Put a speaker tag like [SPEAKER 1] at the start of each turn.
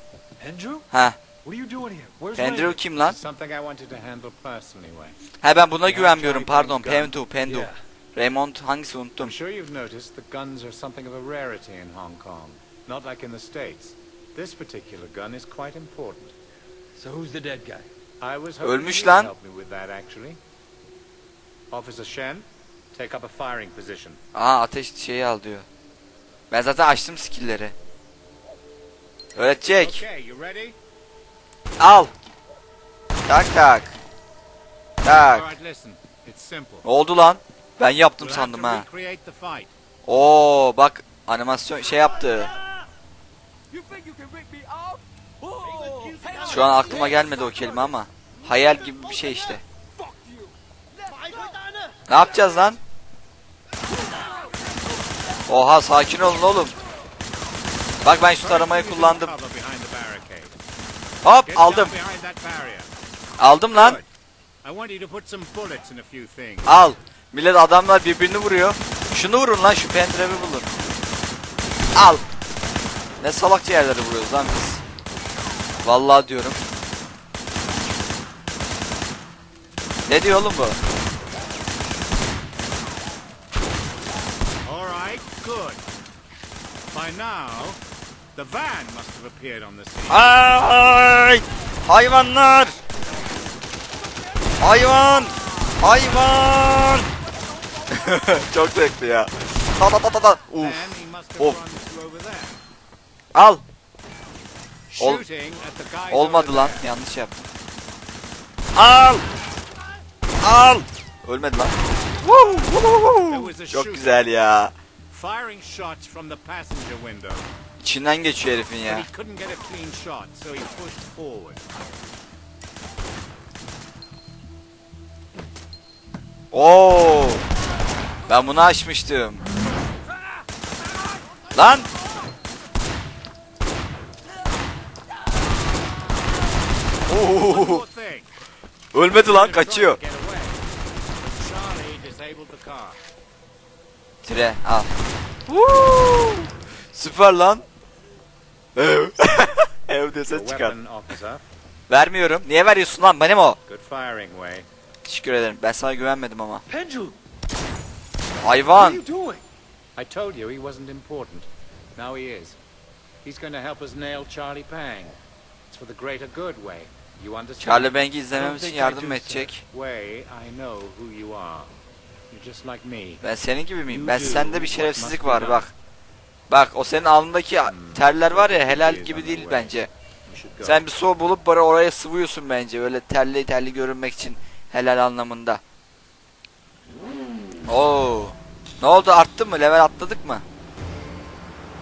[SPEAKER 1] Andrew?
[SPEAKER 2] Ha,
[SPEAKER 1] What are you doing here? Where's
[SPEAKER 2] Pendrew kim lan? Ha ben buna güvenmiyorum pardon. Pendu, Pendu. Raymond hangisi unuttum.
[SPEAKER 3] I'm sure you've noticed that guns are something of a rarity in Hong Kong. Not like in the States. This particular gun is quite important.
[SPEAKER 1] So who's the dead guy?
[SPEAKER 3] I was hoping
[SPEAKER 2] Ölmüş
[SPEAKER 3] you'd
[SPEAKER 2] lan.
[SPEAKER 3] help me with that, actually. Officer Shen, take up a firing position.
[SPEAKER 2] Aa ateş şeyi al diyor. Ben zaten açtım skill'leri. Öğretecek.
[SPEAKER 3] Okay, you ready?
[SPEAKER 2] Al. Tak tak. Tak. Oldu lan? Ben yaptım sandım ha. Oo bak animasyon şey yaptı.
[SPEAKER 4] Oh,
[SPEAKER 2] Şu an aklıma gelmedi o kelime ama. Hayal gibi bir şey işte. Ne yapacağız lan? Oha sakin olun oğlum. Bak ben şu taramayı kullandım. Hop aldım. Aldım lan. Al. Millet adamlar birbirini vuruyor. Şunu vurun lan şu pendrive'i bulun. Al. Ne salakça yerlere vuruyoruz lan biz. Vallahi diyorum. Ne diyor oğlum bu?
[SPEAKER 3] All right, good. By now, the van must have appeared on the scene.
[SPEAKER 2] Ay! Hayvanlar! Hayvan! Hayvan! Çok zevkli ya. Ta ta ta ta ta. Uf. Of. Al. Ol- Olmadı lan. Yanlış yaptım. Al. Al. Ölmedi lan. Çok güzel ya.
[SPEAKER 3] Firing shots from the passenger window.
[SPEAKER 2] İçinden geçiyor herifin ya. Oo. Ben bunu açmıştım. Lan. Oo. Ölmedi lan kaçıyor. Tire al. Woo! Süper lan. Ev. Ev
[SPEAKER 3] Your
[SPEAKER 2] çıkar. Vermiyorum. Niye veriyorsun lan? Benim o. Teşekkür ederim. Ben sana güvenmedim ama. Hayvan.
[SPEAKER 3] I told you he wasn't important. Now he is. He's going to help us nail Charlie Pang. It's for the greater good, Way. You understand?
[SPEAKER 2] Charlie Bank'i izlemem için yardım
[SPEAKER 1] do,
[SPEAKER 2] edecek.
[SPEAKER 3] Way, I know who you are. You're just like me.
[SPEAKER 2] Ben senin gibi miyim?
[SPEAKER 3] You
[SPEAKER 2] Ben sende bir şerefsizlik var
[SPEAKER 3] done.
[SPEAKER 2] bak. Bak o senin alnındaki terler var ya helal gibi değil bence. Sen bir su bulup bana oraya sıvıyorsun bence. Öyle terli terli görünmek için helal anlamında. Oo. Ne oldu arttı mı? Level atladık mı?